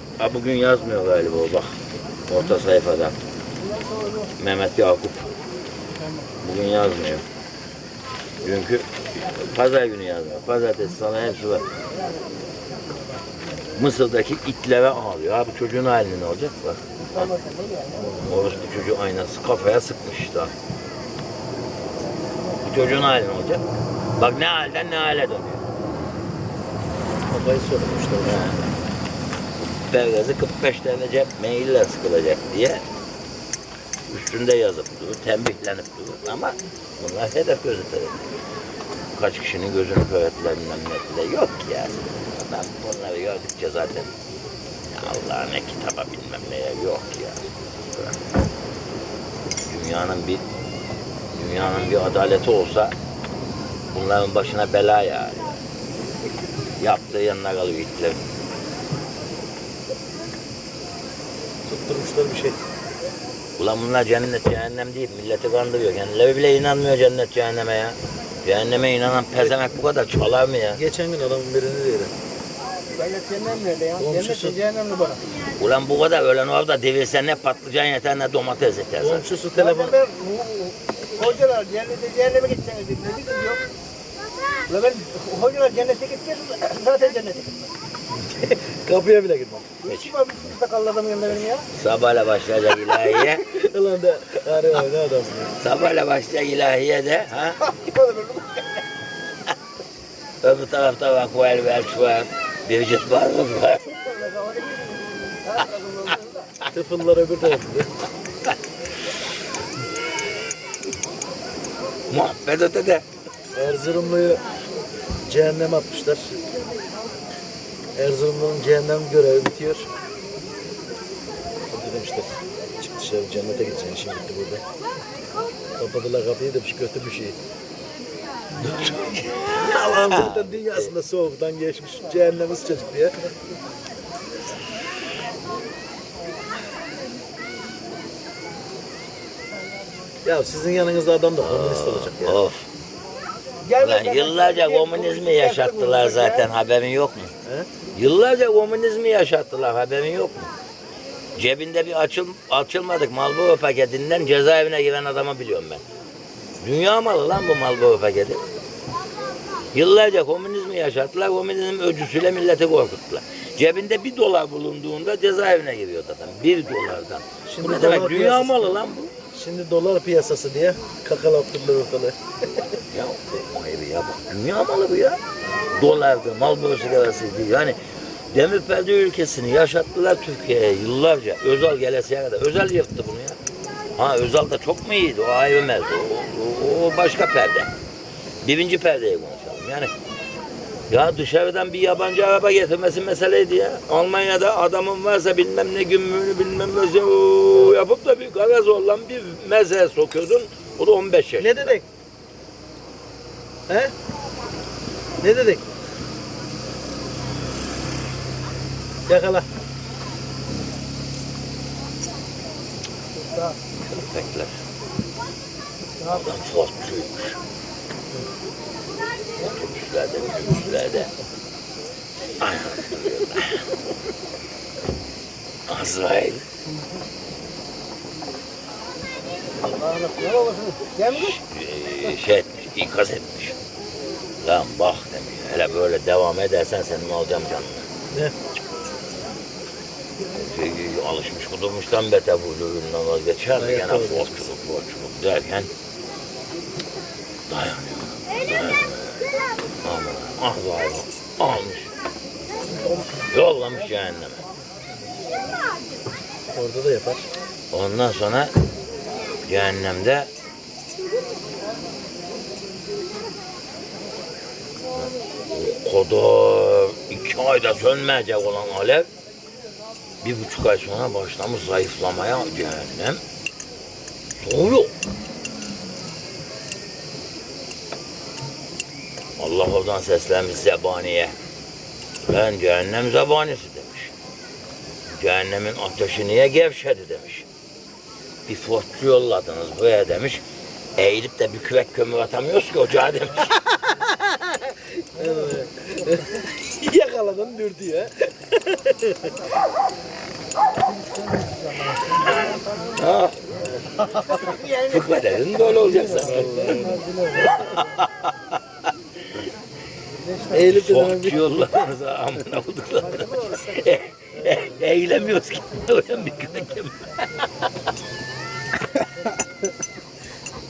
ha bugün yazmıyor galiba o bak. Orta sayfada. Mehmet Yakup. Bugün yazmıyor. Çünkü pazar günü yazmıyor. Pazartesi sana hepsi var. Mısır'daki itlere ağlıyor. Abi çocuğun halini ne olacak? Bak. Orası çocuğu aynası kafaya sıkmış işte. Bu çocuğun hali ne olacak? Bak ne halden ne hale dönüyor. Kafayı sormuşlar. Ha. Belgazı 45 derece meyille sıkılacak diye üstünde yazıp durur, tembihlenip durur ama bunlar hedef gözeterek. Kaç kişinin gözünü kör ettiler bilmem ne ettiler. Yok ya. Ben bunları gördükçe zaten Allah ne kitaba bilmem neye yok ya. Dünyanın bir dünyanın bir adaleti olsa bunların başına bela yağar. Yaptığı yanına kalıyor Hitler. Tutturmuşlar bir şey. Ulan bunlar cennet cehennem değil. Milleti kandırıyor. Kendileri bile inanmıyor cennet cehenneme ya. Cehenneme inanan pezemek bu kadar çalar mı ya? Geçen gün adamın birini dedi. Cennet cehennem nerede ya? Komşusu. Cennet cehennemli bana. Ulan bu kadar ölen orada devirse ne patlıcan yeter ne domates yeter. zaten. Komşusu telefon. Hocalar cennete cehenneme gideceğiz dedi. Ne dedim yok. Ulan ben hocalar cennete gideceğiz zaten cennete gideceğiz. Kapıya bile girmem. Hiç var bir sakallı adamın yanında benim ya. Sabahla başlayacak ilahiye. Ulan da arıyor ne adam ya. Sabahla başlayacak ilahiye de ha. Öbür tarafta bak bu el ver şu var. Bir cıt var mı var. Tıfıllar öbür tarafta. Muhabbet ötede. Erzurumlu'yu cehenneme atmışlar. Erzurumlu'nun cehennem görevi bitiyor. Hadi demişler. Çık dışarı cennete gideceksin şimdi bitti burada. Kapadılar kapıyı demiş kötü bir şey. Allah'ım zaten dünyasında soğuktan geçmiş cehennemi sıcacık diye. Ya sizin yanınızda adam da komünist olacak ya. Of. Ulan yıllarca komünizmi yaşattılar zaten haberin yok mu? He? Yıllarca komünizmi yaşattılar haberin yok mu? Cebinde bir açıl, açılmadık Marlboro paketinden cezaevine giren adamı biliyorum ben. Dünya malı lan bu Marlboro paketi. Yıllarca komünizmi yaşattılar, komünizm öcüsüyle milleti korkuttular. Cebinde bir dolar bulunduğunda cezaevine giriyordu adam. Bir dolardan. Şimdi bu ne demek? Dünya piyasası- malı lan bu. Şimdi dolar piyasası diye kakalattırdılar ortalığı. Ya ayrı ya bak dünya malı bu ya. Dolardı, Marlboro sigarasıydı. Yani demir perde ülkesini yaşattılar Türkiye'ye yıllarca. Özal gelesiye kadar. Özel yırttı bunu ya. Ha Özal da çok mu iyiydi? O ayrı. O, o- o başka perde. Birinci perdeyi konuşalım. Yani ya dışarıdan bir yabancı araba getirmesi meseleydi ya. Almanya'da adamın varsa bilmem ne gümrüğünü bilmem ne oo yapıp da bir garaz olan bir meze sokuyordun. O da 15 yaş. Ne dedik? He? Ne dedik? Yakala. Köpekler. Adam fosçuymuş. Otobüslerde, minibüslerde. Ay, Azrail. Ne babasını? Gel mi? e, şey etmiş, ikaz etmiş. Lan bak demiş, hele böyle devam edersen senin alacağım canını. Ne? Şey, alışmış kudurmuştan beter bu lüğünden vazgeçer Gene vazgeçmiş. borçluluk, borçluluk derken dayanıyor. Ama Azrail almış. Yollamış cehenneme. Orada da yapar. Ondan sonra cehennemde kadar iki ayda sönmeyecek olan alev bir buçuk ay sonra başlamış zayıflamaya cehennem soğuyor. Allah oradan seslenmiş zebaniye. Ben cehennem zebanisi demiş. Cehennemin ateşi niye gevşedi demiş. Bir fortçu yolladınız buraya demiş. Eğilip de bir küvek kömür atamıyoruz ki ocağa demiş. Yakaladım dürdü ya. ah. Fıkra dedin böyle olacak zaten. Eğilip de bir yollarınıza amına olduklar. e, eğilemiyoruz ki. Öyle bir kökem.